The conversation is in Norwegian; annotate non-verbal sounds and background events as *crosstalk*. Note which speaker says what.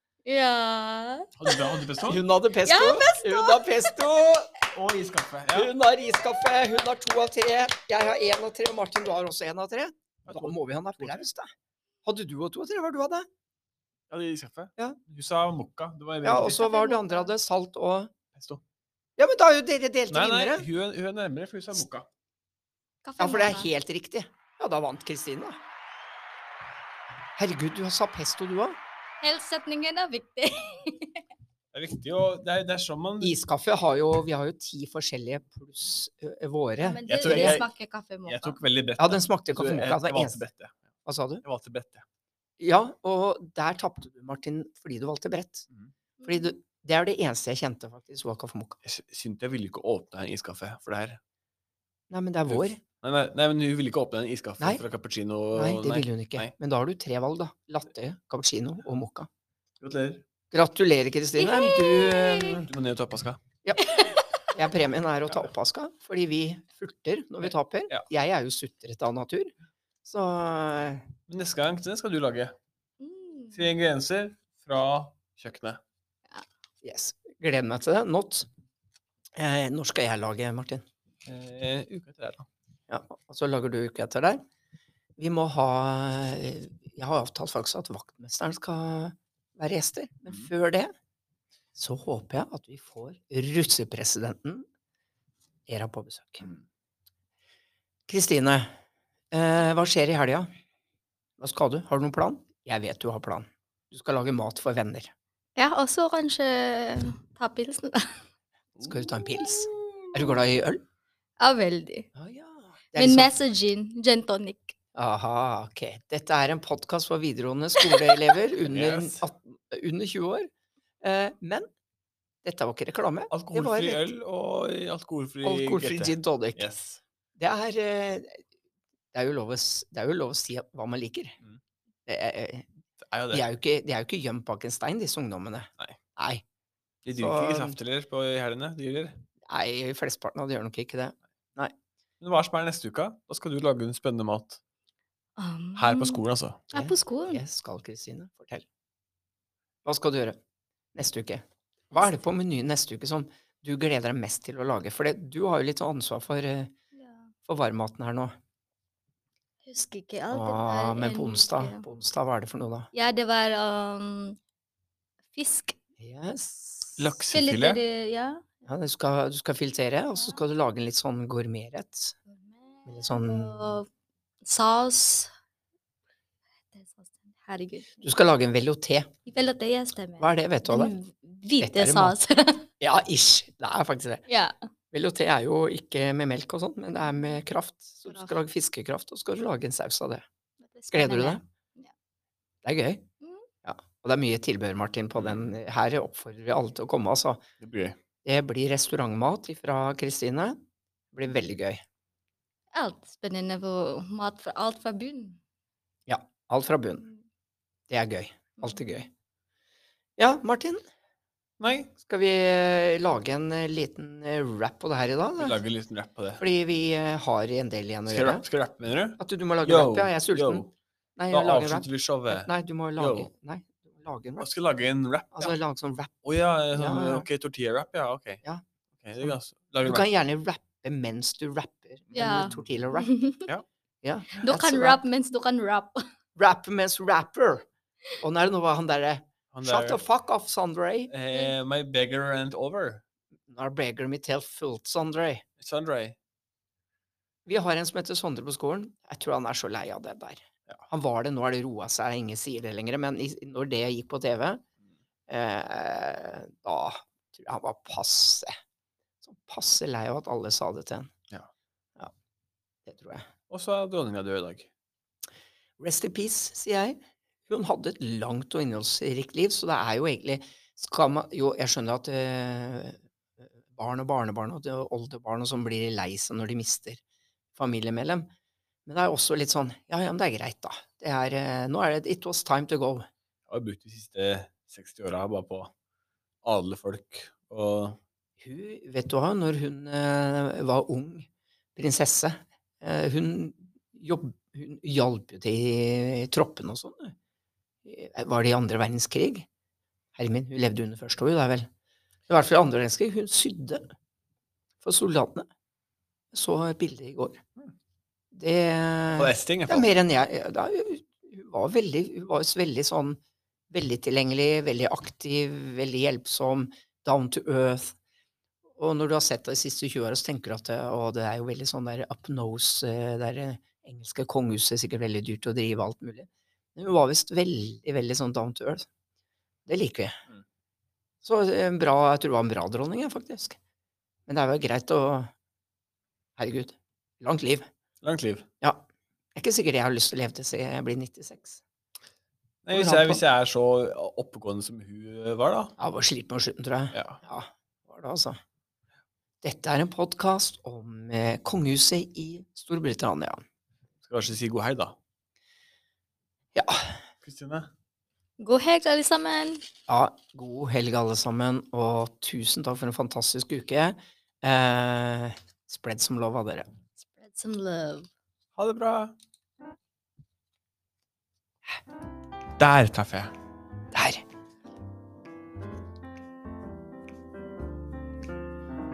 Speaker 1: Ja.
Speaker 2: Hadde du hadde bestått?
Speaker 3: Hun hadde pesto.
Speaker 1: Ja,
Speaker 3: Hun har pesto!
Speaker 2: Og iskaffe. Ja.
Speaker 3: Hun har iskaffe. Hun har to av tre. Jeg har én av tre, og Martin, du har også én av tre. Da må vi ha en applaus, da. Hadde du og to av tre? Hva du hadde
Speaker 2: Jeg hadde iskaffe.
Speaker 3: Ja.
Speaker 2: Du sa mokka. Det var
Speaker 3: Ja, og så var det andre hadde salt og Ja, men da er jo dere delte
Speaker 2: Nei, nei,
Speaker 3: vinnere.
Speaker 2: hun, er- hun er nærmere, for hun sa mokka.
Speaker 1: Kaffe
Speaker 3: Ja, for det er
Speaker 1: mocha.
Speaker 3: helt riktig. Ja, da vant Kristine. Herregud, du sa pesto, du òg.
Speaker 1: Helsetningen er viktig.
Speaker 2: Det er viktig å Det er, det er sånn
Speaker 3: Mm.
Speaker 2: man
Speaker 3: Iskaffe har jo Vi har jo ti forskjellige pluss ø, ø, våre.
Speaker 1: *laughs* Men
Speaker 2: Jeg
Speaker 1: det,
Speaker 2: tror
Speaker 1: det
Speaker 2: jeg-
Speaker 1: smaker kaffe mocha.
Speaker 2: Jeg tok veldig bredt.
Speaker 3: Ja, den smakte
Speaker 2: Så jeg-
Speaker 3: kaffe mocha. Det
Speaker 2: Jeg valgte
Speaker 3: eneste.
Speaker 2: bredt, jeg.
Speaker 3: Hva sa du?
Speaker 2: Jeg valgte bredt, jeg.
Speaker 3: Ja, og der tapte du, Martin, fordi du valgte bredt.
Speaker 1: Mm.
Speaker 3: Fordi du, det er det eneste jeg kjente, faktisk, var kaffe mocha.
Speaker 2: Jeg sy- syntes jeg ville ikke åpne en iskaffe for det her.
Speaker 3: Nei, men det er vår.
Speaker 2: Nei, nei, nei, men hun ville ikke åpne en iskaffe
Speaker 3: Nei.
Speaker 2: fra cappuccino.
Speaker 3: Nei, det ville hun ikke.
Speaker 2: nei.
Speaker 3: Men da har du tre valg, da. Latte, cappuccino og mocha.
Speaker 2: Gratulerer.
Speaker 3: Gratulerer, Kristine. Du ø,
Speaker 2: Du må ned og ta oppvaska.
Speaker 3: Ja, premien er å ta oppvaska, fordi vi furter når vi taper.
Speaker 2: Ja.
Speaker 3: Jeg er jo sutrete av natur, så eh,
Speaker 2: Men neste gang den skal du lage.
Speaker 1: Mm.
Speaker 2: Tre ingredienser fra kjøkkenet.
Speaker 3: yes. Gleder meg til det. Not. Eh, når skal jeg lage, Martin?
Speaker 2: Eh, uka etter der, da.
Speaker 3: Ja, og så lager du uke etter der. Vi må ha eh, Jeg har avtalt faktisk at vaktmesteren skal være gjester, men
Speaker 2: Mhm.
Speaker 3: før det så håper jeg at vi får russepresidenten Era på besøk. Kristine, eh, hva skjer i helga? Hva skal du? Har du noen plan? Jeg vet du har plan. Du skal lage mat for venner.
Speaker 1: Ja, og så kanskje ta pilsen. da.
Speaker 3: Skal du ta en pils? Er du glad i øl?
Speaker 1: *laughs* Ja, veldig.
Speaker 3: Ja, ja. Det er
Speaker 1: Men
Speaker 3: liksom-
Speaker 1: mest gin. Gin tonic.
Speaker 3: Aha, ok. Dette er en podkast for videregående
Speaker 2: *laughs*
Speaker 3: skoleelever under,
Speaker 2: Yes.
Speaker 3: 18, under 20 år. Eh, men dette var ikke reklame. Det var
Speaker 2: Alkoholfri
Speaker 3: litt-
Speaker 2: øl og alkoholfri,
Speaker 3: Alkoholfri
Speaker 2: GT.
Speaker 3: gin tonic.
Speaker 2: Yes.
Speaker 3: Det er, eh, det, er jo lov å, s- det er jo lov å si hva man liker.
Speaker 2: Mm.
Speaker 3: Det er, eh,
Speaker 2: Det er jo
Speaker 3: de
Speaker 2: det.
Speaker 3: er jo ikke- de er jo ikke gjemt bak en stein, disse ungdommene.
Speaker 2: Nei.
Speaker 3: Nei.
Speaker 2: De drikker ikke
Speaker 3: Så-
Speaker 2: saft heller på i helgene. De gjør det.
Speaker 3: Nei, flesteparten av de gjør nok ikke det.
Speaker 2: Men hva som er neste uke? Da skal du lage en spennende mat.
Speaker 1: Um,
Speaker 2: Her på skolen, altså.
Speaker 1: Ja, på skolen.
Speaker 3: Jeg skal, Kristine. Fortell. Mm. Hva skal du gjøre neste uke? Hva er det på menyen neste uke som du gleder deg mest til å lage? For det, du har jo litt sånn ansvar for, eh,
Speaker 1: Ja.
Speaker 3: for varmmaten her nå.
Speaker 1: Husker ikke alt. det
Speaker 3: Ah,
Speaker 1: var
Speaker 3: men
Speaker 1: en
Speaker 3: på onsdag,
Speaker 1: uke.
Speaker 3: på onsdag, hva er det for noe da?
Speaker 1: Ja, det var um, fisk.
Speaker 3: Yes.
Speaker 2: Laksefilet.
Speaker 1: Eller, Ja.
Speaker 3: Ja, du skal, du skal filtrere, og så skal du lage en litt sånn gourmetrett. Med litt sånn
Speaker 1: Og saus. Det er saus. Herregud.
Speaker 3: Du skal lage en velouté.
Speaker 1: Vel at det jeg stemmer.
Speaker 3: Hva er det, vet du av det?
Speaker 1: Den
Speaker 3: Dette
Speaker 1: Hvite
Speaker 3: er mat.
Speaker 1: saus. *laughs*
Speaker 3: Ja, ish. Det er faktisk det.
Speaker 1: ja.
Speaker 3: Velouté er jo ikke med melk og sånn, men det er med kraft. Så du
Speaker 1: Kraft.
Speaker 3: skal lage fiskekraft, og så skal du lage en saus av det.
Speaker 1: Det er
Speaker 3: Gleder du
Speaker 1: spennende.
Speaker 3: deg? Det er gøy.
Speaker 1: Mm.
Speaker 3: Ja. Og det er mye tilbehør, Martin, på den. Her oppfordrer vi alle til å komme. Altså.
Speaker 2: Det blir gøy.
Speaker 3: Det blir restaurantmat fra Kristine. Det blir veldig gøy.
Speaker 1: Alt spennende på mat fra alt fra bunnen.
Speaker 3: Alt fra bunn.
Speaker 1: Mm.
Speaker 3: Det er gøy. Alt
Speaker 1: *laughs*
Speaker 3: er gøy. Ja, Martin,
Speaker 2: Nei,
Speaker 3: skal vi eh, lage en eh, liten eh, wrap på det her i dag?
Speaker 2: vi
Speaker 3: Da?
Speaker 2: lager en liten rap på det.
Speaker 3: Fordi vi eh, har en del igjen å
Speaker 2: Skal jeg
Speaker 3: gjøre.
Speaker 2: rappe, skal jeg rappe, mener du?
Speaker 3: At du, du må lage
Speaker 2: Yo,
Speaker 3: wrap, ja. Jeg er sulten.
Speaker 2: yo.
Speaker 3: Nei,
Speaker 2: Da
Speaker 3: jeg lager en
Speaker 2: avslutter vi
Speaker 3: wrap.
Speaker 2: showet.
Speaker 3: Nei, du må lage
Speaker 2: Yo.
Speaker 3: Nei, du må lage en
Speaker 2: Jeg
Speaker 3: wrap.
Speaker 2: skal lage en rap, ja.
Speaker 3: Altså lage sånn wrap.
Speaker 2: Å ja, sånn,
Speaker 3: Ja, ja.
Speaker 2: ok, tortilla-wrap, ja, ok.
Speaker 3: Ja.
Speaker 2: Ok, det er ganske, lager
Speaker 3: Du
Speaker 2: en
Speaker 3: kan
Speaker 2: wrap.
Speaker 3: gjerne rappe mens du rapper.
Speaker 1: Ja.
Speaker 3: En tortilla-wrap. Ja.
Speaker 1: du
Speaker 3: that's
Speaker 1: kan
Speaker 3: a wrap.
Speaker 1: rap mens du kan rap.
Speaker 3: Rapper mens rapper. Og nå er det noe av han derre
Speaker 2: Han
Speaker 3: Shut
Speaker 2: der,
Speaker 3: the fuck off, Sondre.
Speaker 2: eh, my beggar and over.
Speaker 3: Nå er beggar mitt helt fullt, Sondre.
Speaker 2: Sandray.
Speaker 3: Vi har en som heter Sondre på skolen. Jeg tror han er så lei av det der.
Speaker 2: Ja.
Speaker 3: Han var det, nå er det roa seg, ingen sier det lenger. Men i, når det gikk på TV, eh, da tror jeg han var passe. Så passe lei av at alle sa det til han.
Speaker 2: Ja.
Speaker 3: ja. Det tror jeg.
Speaker 2: Og så er dronninga død i dag.
Speaker 3: Rest in peace, sier jeg. Hun hadde et langt og innholdsrikt liv, så det er jo egentlig skal man, Jo, jeg skjønner at eh, barn og barnebarn og det- og oldebarn og sånn blir lei seg når de mister familiemedlem, men det er jo også litt sånn Ja, ja, men det er greit, da. Det er, eh, nå er det It was time to go.
Speaker 2: Jeg har brukt de siste 60 åra bare på å adle folk. Og
Speaker 3: Hun, vet du hva, når hun eh, var ung prinsesse eh, Hun, jobb, hun hjalp jo til i troppene og sånn. hun. Eh, Var det i andre verdenskrig? Herre min, hun levde under første år, da vel. I hvert fall i andre verdenskrig. Hun sydde for soldatene. Jeg så et bilde i går. Det, eh,
Speaker 2: på esting, i
Speaker 3: det er
Speaker 2: hvert fall.
Speaker 3: mer enn jeg da, Hun var veldig, hun var veldig sånn Veldig tilgjengelig, veldig aktiv, veldig hjelpsom, down to earth. Og når du har sett det de siste 20 åra, så tenker du at å, det er jo veldig sånn der up nose eh, Det er, eh, engelske kongehuset er sikkert veldig dyrt å drive alt mulig. Men hun var visst veldig, veldig sånn down to earth. Det liker vi.
Speaker 2: Mm.
Speaker 3: Så en bra, jeg tror det var en bra dronning, jeg, faktisk. Men det er jo greit å Herregud. Langt liv.
Speaker 2: Langt liv.
Speaker 3: Ja. Det er ikke sikkert jeg har lyst til å leve til jeg blir 96.
Speaker 2: Nei,
Speaker 3: Kommer
Speaker 2: hvis,
Speaker 3: an
Speaker 2: jeg,
Speaker 3: på.
Speaker 2: hvis jeg er så oppegående som hun var, da
Speaker 3: Jeg var sliten på slutten, tror jeg.
Speaker 2: ja.
Speaker 3: Ja, det var det altså. Dette er en podkast om eh, kongehuset i Storbritannia.
Speaker 2: Skal kanskje si god helg, da.
Speaker 3: Ja.
Speaker 2: Kristine?
Speaker 1: God helg, alle sammen.
Speaker 3: Ja, god helg, alle sammen, og tusen takk for en fantastisk uke. Eh, Spredd som lov av dere.
Speaker 1: Spread some love.
Speaker 2: Ha det bra. Der traff jeg.
Speaker 3: Der.